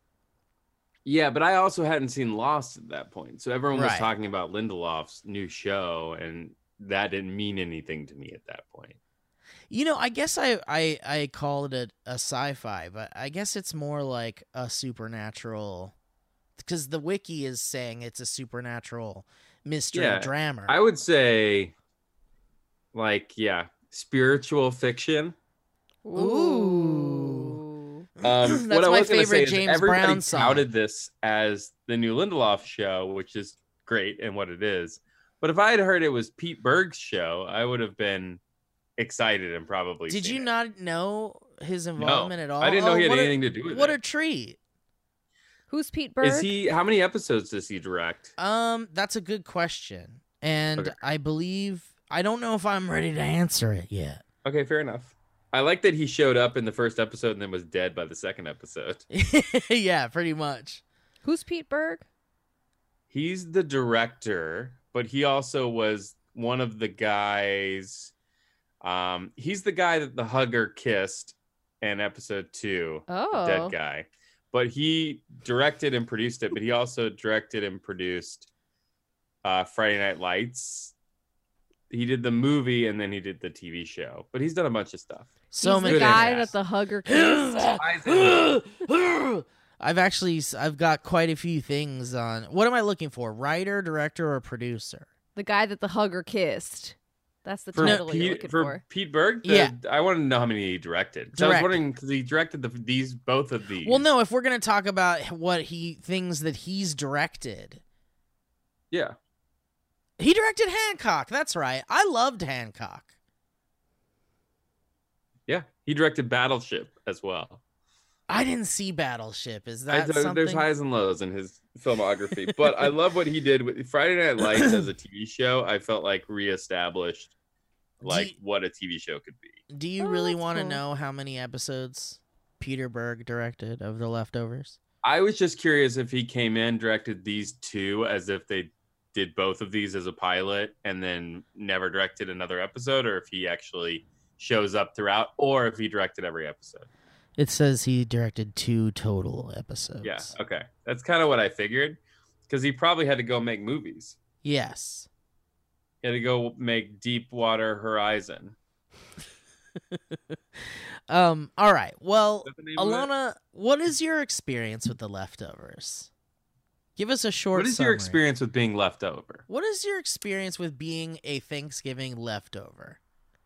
Yeah, but I also hadn't seen Lost at that point. So everyone was Right. talking about Lindelof's new show, and that didn't mean anything to me at that point. You know, I guess I I I call it a, a sci-fi, but I guess it's more like a supernatural because the wiki is saying it's a supernatural mystery Yeah, drama. I would say, like, yeah, spiritual fiction. Ooh. Um, That's what I my was gonna say favorite is James everybody Brown song. touted this as the new Lindelof show, which is great and what it is. But if I had heard it was Pete Berg's show, I would have been excited and probably. Did seen you it. not know his involvement at all? I didn't know Oh, he had what anything to A, do with what a it. treat. Who's Pete Berg? Is he? How many episodes does he direct? Um, that's a good question, and Okay. I believe I don't know if I'm ready to answer it yet. Okay, fair enough. I like that he showed up in the first episode and then was dead by the second episode. yeah, pretty much. Who's Pete Berg? He's the director, but he also was one of the guys. Um, he's the guy that the hugger kissed in episode two, the Oh. dead guy. But he directed and produced it. But he also directed and produced uh, Friday Night Lights. He did the movie and then he did the TV show. But he's done a bunch of stuff. So He's many the guy that ass. the hugger kissed. I've actually s- I've got quite a few things on. What am I looking for? Writer, director, or producer? the guy that the hugger kissed. That's the For, title you're looking Pete, for. for, Pete Berg, the- Yeah. I want to know how many he directed. 'Cause I was Directed. wondering because he directed the, these both of these. Well, no. If we're gonna talk about what he things that he's directed, yeah, he directed Hancock. That's right. I loved Hancock. yeah, he directed Battleship as well. I didn't see Battleship. Is I- that there- something? There's highs and lows in his filmography, but I love what he did with Friday Night Lights as a TV show. I felt like reestablished, Do like you- what a TV show could be. Do you Oh, really that's want to cool. know how many episodes Peter Berg directed of The Leftovers? I was just curious if he came in, directed these two as if they did both of these as a pilot and then never directed another episode, or if he actually shows up throughout, or if he directed every episode. It says he directed two total episodes. Yeah, okay. That's kind of what I figured because he probably had to go make movies. Yes. He had to go make Deepwater Horizon. Um. All right. Well, Is that the name of it? Alana, what is your experience with The Leftovers? Give us a short. what is summary. your experience with being left over? What is your experience with being a Thanksgiving leftover?